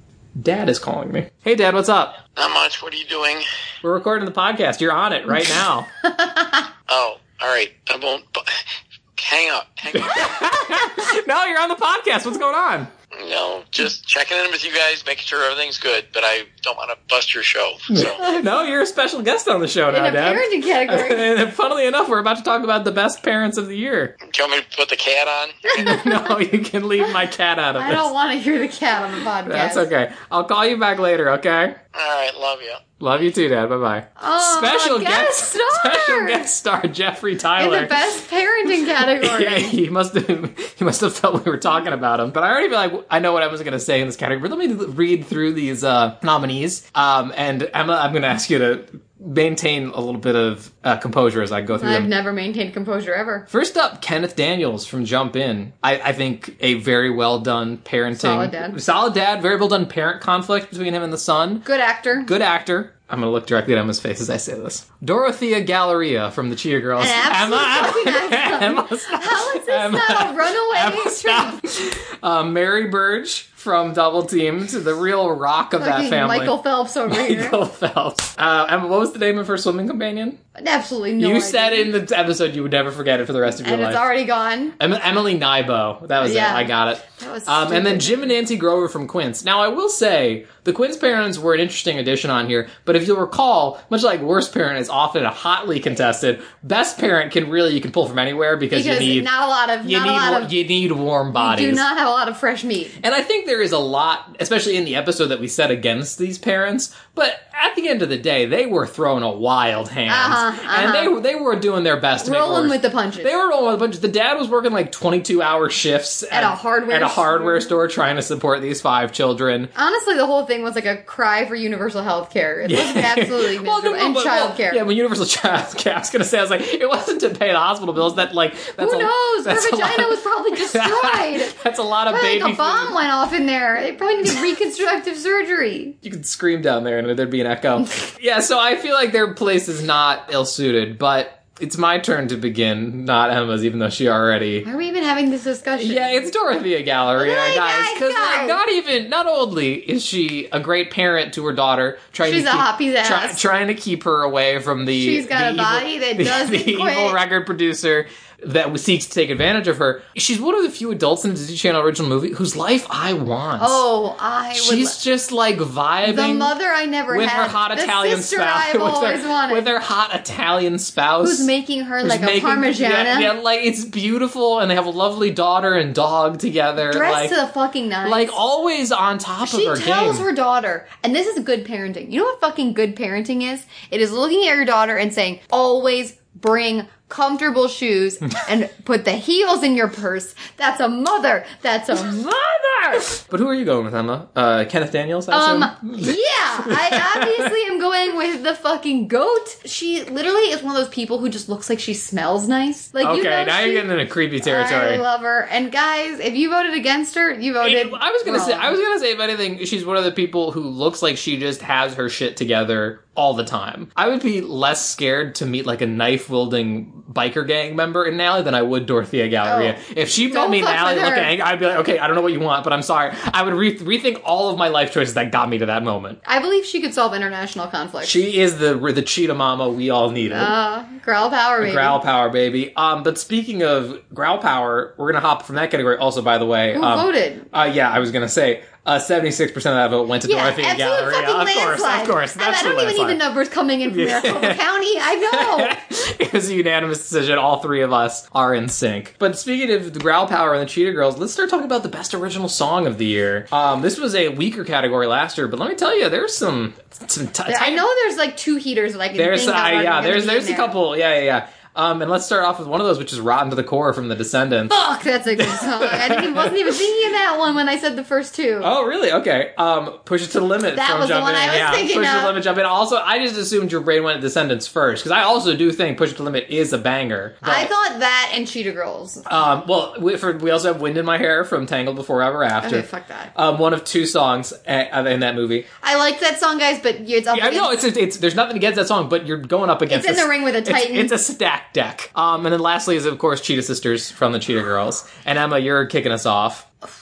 Dad is calling me. Hey, Dad, what's up? Not much. What are you doing? We're recording the podcast. You're on it right now. Oh, all right. I won't. bu- Hang up. Hang up. no, you're on the podcast. What's going on? no, just checking in with you guys, making sure everything's good. But I don't want to bust your show. So No, you're a special guest on the show in now, a Dad. parenting category. and funnily enough, we're about to talk about the best parents of the year. do you want me to put the cat on? no, you can leave my cat out of I this. don't want to hear the cat on the podcast. That's okay. I'll call you back later, okay? All right. Love you. Love you too, Dad. Bye bye. Oh, special guest star! special guest star Jeffrey In Tyler. the best parenting category. yeah, he must have he must have felt we were talking about him. But I already feel like I know what I was going to say in this category. Let me read through these uh, nominees. Um, and Emma, I'm going to ask you to maintain a little bit of uh, composure as I go through I've them. never maintained composure ever. First up, Kenneth Daniels from Jump In. I, I think a very well done parenting, Solid dad. solid dad, very well done parent conflict between him and the son. Good actor. Good actor. I'm gonna look directly at Emma's face as I say this. Dorothea Galleria from the Cheer Girls. An absolute fucking Emma, icon. Emma, stop. How is this Emma, not a runaway Emma, train? stop. Um, Mary Burge from Double Teamed, the real rock of that Fucking family. Michael Phelps over here. Michael Phelps. Uh, Emma, what was the name of her swimming companion? Absolutely no. you idea. said in the episode you would never forget it for the rest of your and life. it's already gone. Em- Emily Nybo. That was Yeah. it. I got it. That was Um, and then stupid. Jim and Nancy Grover from Quince. Now, I will say, the Quince parents were an interesting addition on here, but if you'll recall, much like Worst Parent is often a hotly contested, Best Parent can really, you can pull from anywhere because, because you need, not a lot of you, not need a lot wa- of you need warm bodies. do not have a lot of fresh meat. And I think there is a lot, especially in the episode that we set against these parents. But at the end of the day, they were throwing a wild hand, Uh-huh, and they were- they were doing their best. To make Rolling worse. with the punches. They were rolling with the punches. The dad was working like twenty two hour shifts at, a hardware at a store. hardware store trying to support these five children. Honestly, the whole thing was like a cry for universal health care. It was absolutely miserable. Well, no, no, and but- well, child care. Yeah, when Universal Child Care. I was gonna say, I was like, it wasn't to pay the hospital bills. That like, that's Who a, knows? Her that's a vagina lot- was probably destroyed. that's a lot of Probably baby. like a bomb food. went off in there. They probably needed reconstructive surgery. you could scream down there and there'd be an echo. yeah, so I feel like their place is not ill suited, but it's my turn to begin, not Emma's, even though she already. Why Are we even having this discussion? Yeah, it's Dorothea Gallery, guys. Really, guys, Because like, guys. not even, not only is she a great parent to her daughter, trying She's to a keep, hot piece of try- ass. trying to keep her away from the. She's got the a evil- body that doesn't the, the evil quit. record producer that seeks to take advantage of her. She's one of the few adults in a Disney Channel original movie whose life I want. Oh, I would. She's just like vibing lo- the mother I never with had. her hot the Italian sister spouse. I've always with, her, wanted. with her hot Italian spouse. who's making her who's like making- a parmigiana? Yeah, yeah, like it's beautiful, and they have a lovely daughter and dog together. Dressed like, to the fucking nines. like always on top She of her tells game. her daughter, and this is good parenting. You know what fucking good parenting is? It is looking at your daughter and saying, always bring comfortable shoes and put the heels in your purse. That's a mother. That's a mother. but who are you going with, Emma? Uh, Kenneth Daniels, I Um, assume? yeah, I obviously am going with the fucking goat. She literally is one of those people who just looks like she smells nice. Like, Okay, you know, now she- you're getting into creepy I territory. love her. And guys, if you voted against her, you voted. It- I was gonna say, wrong. I was gonna say, if anything, she's one of the people who looks like she just has her shit together all the time. I would be less scared to meet like a knife wielding biker gang member in an alley than I would Dorothea Galleria. Oh. if she met Don't me in an fuck alley with her. looking, angry, I'd be like, okay, I don't know what you want, but I'm sorry. I would re- rethink all of my life choices that got me to that moment. I believe she could solve international conflict. She is the the cheetah mama we all needed. Uh, growl power, baby. Growl power, baby. Um, but speaking of growl power, we're gonna hop from that category. Also, by the way, Who um, voted? Uh, yeah, I was gonna say Uh, 76% of that vote went to Yeah, Dorothy and absolute Galleria. fucking Of course, landslide. of course. And I absolute don't even need landslide. the numbers coming in from Yeah. Maricopa County. I it was a unanimous decision. All three of us are in sync. But speaking of the Growl Power and the Cheetah Girls, let's start talking about the best original song of the year. Um, this was a weaker category last year, but let me tell you, there's some some. T- know. I know there's like two heaters that I can There's think of. uh, that yeah. are gonna There's be in there's a there. couple. Yeah, yeah, yeah. Um, and let's start off with one of those, which is "Rotten to the Core" from The Descendants. Fuck, that's a good song. I think I wasn't even thinking of that one when I said the first two. Oh, really? Okay. Um, push it to the limit. That from was the jump one in. I was yeah. thinking Push it to of. the limit, jump in. Also, I just assumed your brain went at Descendants first because I also do think push it to the limit is a banger. but- I thought that and Cheetah Girls. Um, well, we, for, we also have "Wind in My Hair" from Tangled Before Ever After. Okay, fuck that. Um, one of two songs uh, in that movie. I liked that song, guys, but it's up Yeah, against- no, it's, it's it's there's nothing against that song, but you're going up against in this- the ring with a it's- titan. It's, a stack deck. Um, and then lastly is of course Cheetah Sisters from the Cheetah Girls. And Emma, you're kicking us off.